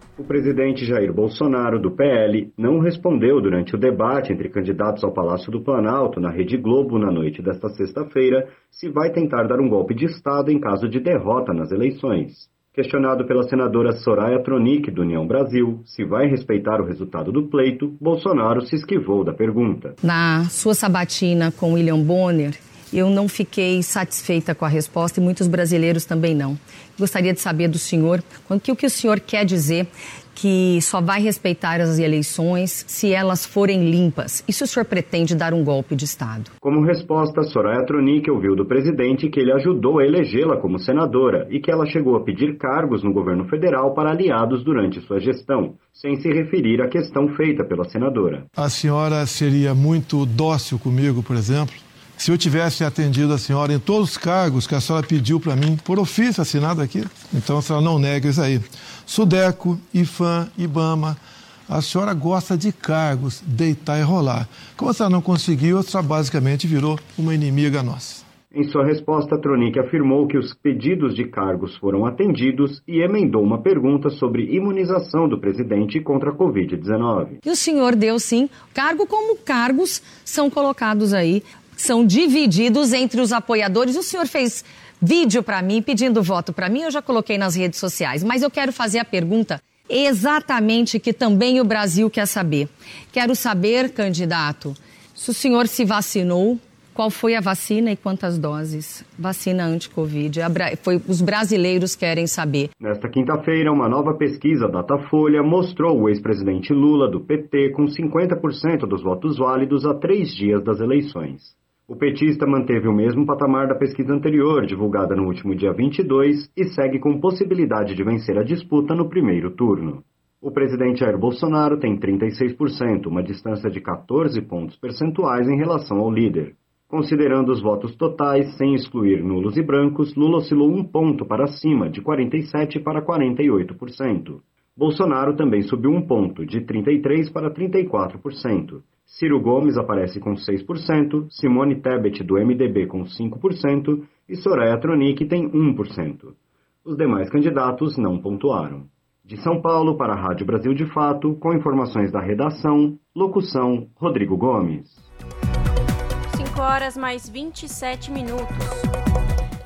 O presidente Jair Bolsonaro, do PL, não respondeu durante o debate entre candidatos ao Palácio do Planalto na Rede Globo na noite desta sexta-feira se vai tentar dar um golpe de Estado em caso de derrota nas eleições. Questionado pela senadora Soraya Tronic, do União Brasil, se vai respeitar o resultado do pleito, Bolsonaro se esquivou da pergunta. Na sua sabatina com William Bonner, eu não fiquei satisfeita com a resposta e muitos brasileiros também não. Gostaria de saber do senhor o que, o que o senhor quer dizer que só vai respeitar as eleições se elas forem limpas. E se o senhor pretende dar um golpe de Estado? Como resposta, Soraya Tronic ouviu do presidente que ele ajudou a elegê-la como senadora e que ela chegou a pedir cargos no governo federal para aliados durante sua gestão, sem se referir à questão feita pela senadora. A senhora seria muito dócil comigo, por exemplo? Se eu tivesse atendido a senhora em todos os cargos que a senhora pediu para mim, por ofício assinado aqui, então a senhora não nega isso aí. Sudeco, IFAM, IBAMA, a senhora gosta de cargos, deitar e rolar. Como a senhora não conseguiu, a senhora basicamente virou uma inimiga nossa. Em sua resposta, Tronic afirmou que os pedidos de cargos foram atendidos e emendou uma pergunta sobre imunização do presidente contra a Covid-19. E o senhor deu sim, cargo como cargos são colocados aí são divididos entre os apoiadores. O senhor fez vídeo para mim pedindo voto para mim, eu já coloquei nas redes sociais, mas eu quero fazer a pergunta exatamente que também o Brasil quer saber. Quero saber, candidato, se o senhor se vacinou, qual foi a vacina e quantas doses? Vacina anti-Covid. Foi, os brasileiros querem saber. Nesta quinta-feira, uma nova pesquisa Datafolha mostrou o ex-presidente Lula, do PT, com 50% dos votos válidos a três dias das eleições. O petista manteve o mesmo patamar da pesquisa anterior, divulgada no último dia 22, e segue com possibilidade de vencer a disputa no primeiro turno. O presidente Jair Bolsonaro tem 36%, uma distância de 14 pontos percentuais em relação ao líder. Considerando os votos totais, sem excluir nulos e brancos, Lula oscilou um ponto para cima, de 47% para 48%. Bolsonaro também subiu um ponto, de 33% para 34%. Ciro Gomes aparece com 6%, Simone Tebet do MDB com 5% e Soraya Tronic tem 1%. Os demais candidatos não pontuaram. De São Paulo para a Rádio Brasil de Fato, com informações da redação, locução Rodrigo Gomes. 5 horas mais 27 minutos.